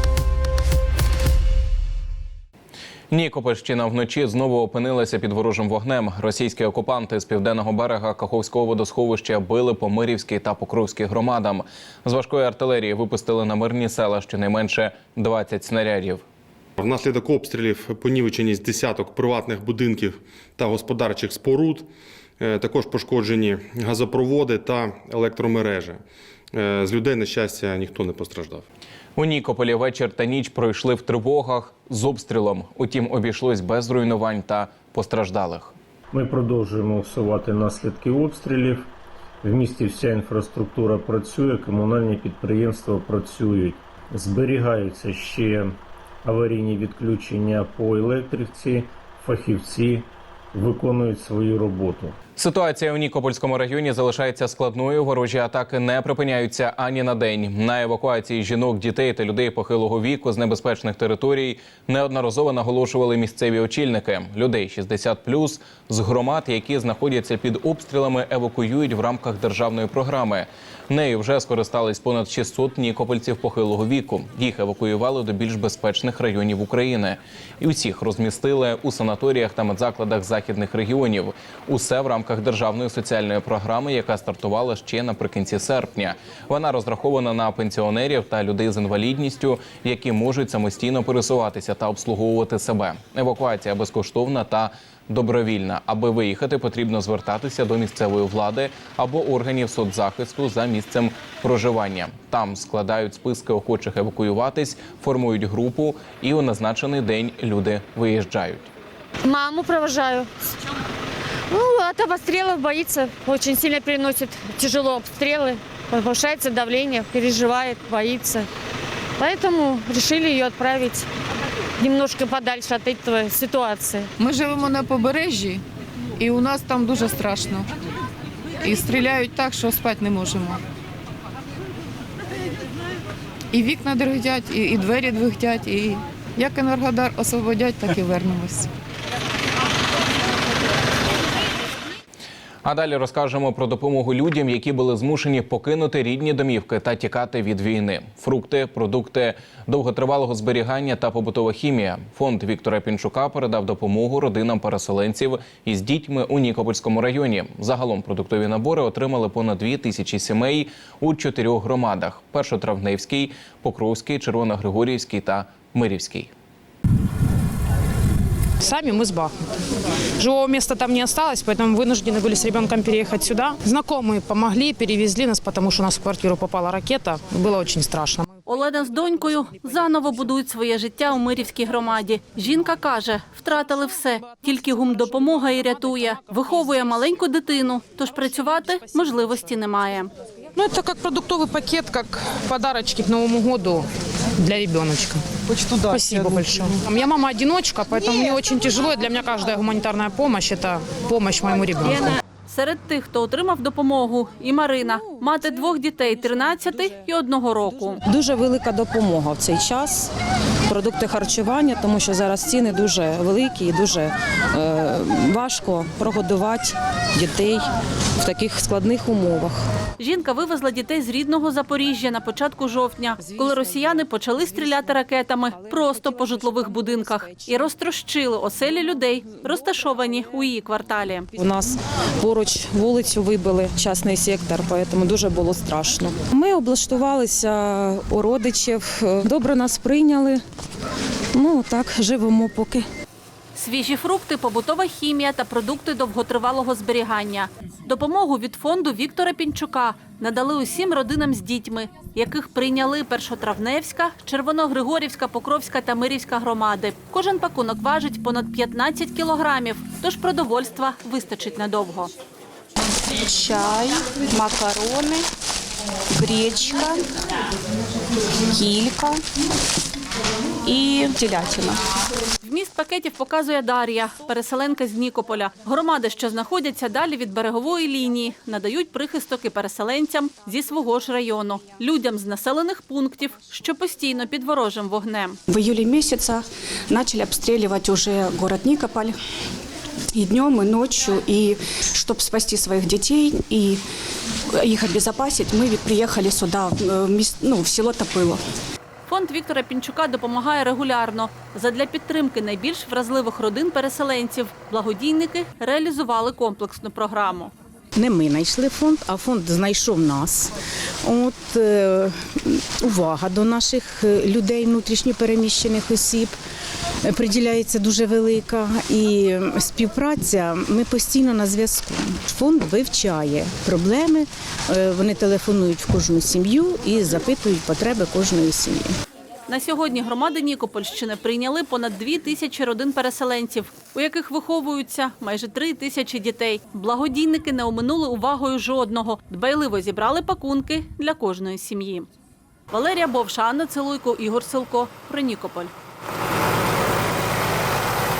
Нікопольщина вночі знову опинилася під ворожим вогнем. Російські окупанти з південного берега Каховського водосховища били по Мирівській та Покровській громадам. З важкої артилерії випустили на мирні села щонайменше 20 снарядів. Внаслідок обстрілів понівечені з десяток приватних будинків та господарчих споруд. Е, Також пошкоджені газопроводи та електромережі. Е, З людей, на щастя, ніхто не постраждав. У Нікополі вечір та ніч пройшли в тривогах з обстрілом. Утім, обійшлось без руйнувань та постраждалих. Ми продовжуємо усувати наслідки обстрілів. В місті вся інфраструктура працює, комунальні підприємства працюють. Зберігаються ще аварійні відключення по електриці, фахівці виконують свою роботу. Ситуація у Нікопольському районі залишається складною. Ворожі атаки не припиняються ані на день. На евакуації жінок, дітей та людей похилого віку з небезпечних територій неодноразово наголошували місцеві очільники. Людей 60+, з громад, які знаходяться під обстрілами, евакуюють в рамках державної програми. Нею вже скористались понад 600 нікопольців похилого віку. Їх евакуювали до більш безпечних районів України. І усіх розмістили у санаторіях та медзакладах західних регіонів. Усе в рамках державної соціальної програми, яка стартувала ще наприкінці серпня. Вона розрахована на пенсіонерів та людей з інвалідністю, які можуть самостійно пересуватися та обслуговувати себе. Евакуація безкоштовна та добровільна. Аби виїхати, потрібно звертатися до місцевої влади або органів соцзахисту за місцем проживання. Там складають списки охочих евакуюватись, формують групу, і у назначений день люди виїжджають. Маму проважаю. Ну, от обстрелов боїться. очень сильно приносять тяжело обстріли. повышается давлення, переживає, боїться. Поэтому решили ее отправить немножко подальше от этой ситуации. Ми живемо на побережжі, і у нас там дуже страшно. І стріляють так, що спати не можемо. І вікна дригтять, і, і двері двигтять, і як Енергодар освободять, так і вернемось. А далі розкажемо про допомогу людям, які були змушені покинути рідні домівки та тікати від війни. Фрукти, продукти довготривалого зберігання та побутова хімія. Фонд Віктора Пінчука передав допомогу родинам переселенців із дітьми у Нікопольському районі. Загалом продуктові набори отримали понад дві тисячі сімей у чотирьох громадах: Першотравневський, Покровський, Червоногригорівський та Мирівський. Сами мы с Бахмута. Живого места там не осталось, поэтому вынуждены были с ребенком переехать сюда. Знакомые помогли, перевезли нас, потому что у нас в квартиру попала ракета. Было очень страшно. Олена з донькою заново будують своє життя у Мирівській громаді. Жінка каже, втратили все, тільки гум допомога і рятує. Виховує маленьку дитину, тож працювати можливості немає. Ну, это как продуктовый пакет, як подарочки к Новому году для ребеночка. Спасибо большое. Я мама-одиночка, поэтому мне очень тяжело. Для меня каждая гуманитарная помощь – это помощь моему ребенку. Серед тих, хто отримав допомогу, і Марина, мати двох дітей 13 і одного року. Дуже велика допомога в цей час. Продукти харчування, тому що зараз ціни дуже великі і дуже е, важко прогодувати дітей в таких складних умовах. Жінка вивезла дітей з рідного Запоріжжя на початку жовтня, коли росіяни почали стріляти ракетами просто по житлових будинках і розтрощили оселі людей, розташовані у її кварталі. У нас поруч вулицю вибили частний сектор, тому дуже було страшно. Ми облаштувалися у родичів, добре нас прийняли. Ну так, живемо поки. Свіжі фрукти, побутова хімія та продукти довготривалого зберігання. Допомогу від фонду Віктора Пінчука надали усім родинам з дітьми, яких прийняли Першотравневська, Червоногригорівська, Покровська та Мирівська громади. Кожен пакунок важить понад 15 кілограмів, тож продовольства вистачить надовго. Чай, макароны, гречка, килька, и телятина. Вміст пакетів показує Дар'я, переселенка з Нікополя. Громади, що знаходяться далі від берегової лінії, надають прихисток і переселенцям зі свого ж району, людям з населених пунктів, що постійно під ворожим вогнем. В июле месяце начали обстреливать уже город Никополь и днем, и ночью, и чтобы спасти своих детей и их обезопасить, мы приехали сюда, в, э, міс... ну, в село Топило. Фонд Віктора Пінчука допомагає регулярно. Задля підтримки найбільш вразливих родин переселенців благодійники реалізували комплексну програму. Не ми знайшли фонд, а фонд знайшов нас. От е, увага до наших е, людей, внутрішньопереміщених осіб е, приділяється дуже велика. І співпраця ми постійно на зв'язку. Фонд вивчає проблеми, вони телефонують в кожну сім'ю і запитують потреби кожної сім'ї. На сьогодні громади Нікопольщини прийняли понад дві тисячі родин переселенців, у яких виховуються майже три тисячі дітей. Благодійники не оминули увагою жодного. Дбайливо зібрали пакунки для кожної сім'ї. Валерія Бовша, Анна Целуйко, Ігор Силко. Про Нікополь.